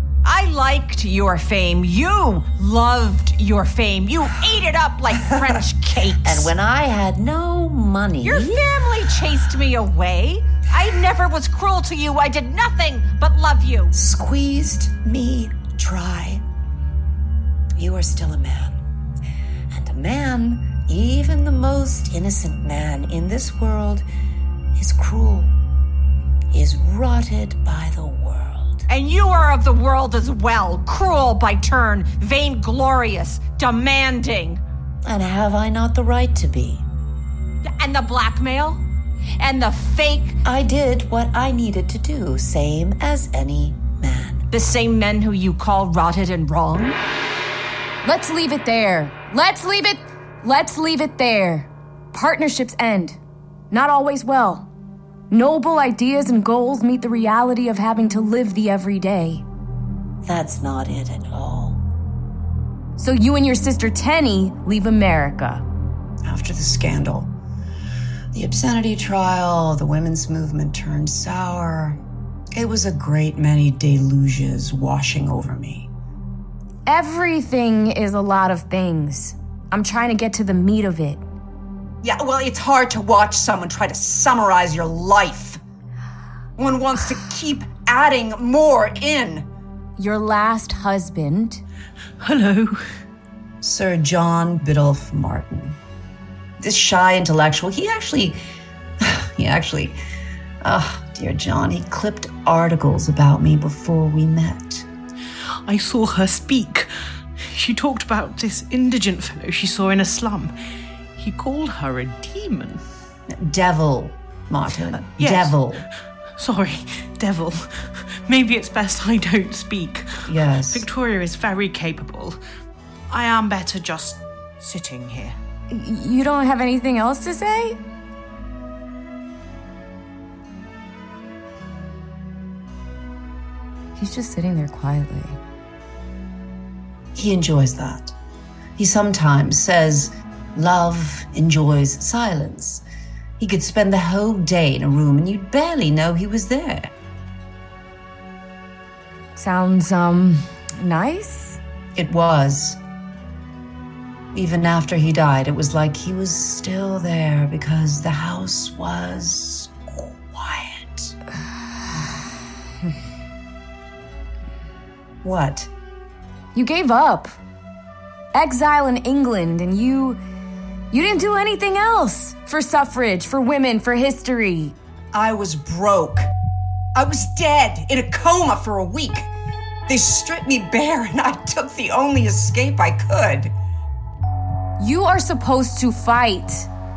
I liked your fame. You loved your fame. You ate it up like French cakes. And when I had no money, Your family chased me away. I never was cruel to you. I did nothing but love you. squeezed me dry. You are still a man. And a man, even the most innocent man in this world, is cruel, is rotted by the world. And you are of the world as well. Cruel by turn, vainglorious, demanding. And have I not the right to be? And the blackmail? And the fake? I did what I needed to do, same as any man. The same men who you call rotted and wrong? Let's leave it there. Let's leave it. Let's leave it there. Partnerships end. Not always well. Noble ideas and goals meet the reality of having to live the everyday. That's not it at all. So you and your sister Tenny leave America. After the scandal, the obscenity trial, the women's movement turned sour. It was a great many deluges washing over me. Everything is a lot of things. I'm trying to get to the meat of it. Yeah, well, it's hard to watch someone try to summarize your life. One wants to keep adding more in. Your last husband, Hello. Sir John Biddulph Martin. This shy intellectual, he actually, he actually, ah, dear John, he clipped articles about me before we met. I saw her speak. She talked about this indigent fellow she saw in a slum. He called her a demon. Devil, Martin. yes. Devil. Sorry, devil. Maybe it's best I don't speak. Yes. Victoria is very capable. I am better just sitting here. you don't have anything else to say? He's just sitting there quietly. He enjoys that. He sometimes says, Love enjoys silence. He could spend the whole day in a room and you'd barely know he was there. Sounds, um, nice? It was. Even after he died, it was like he was still there because the house was quiet. what? You gave up. Exile in England, and you. You didn't do anything else for suffrage, for women, for history. I was broke. I was dead in a coma for a week. They stripped me bare and I took the only escape I could. You are supposed to fight.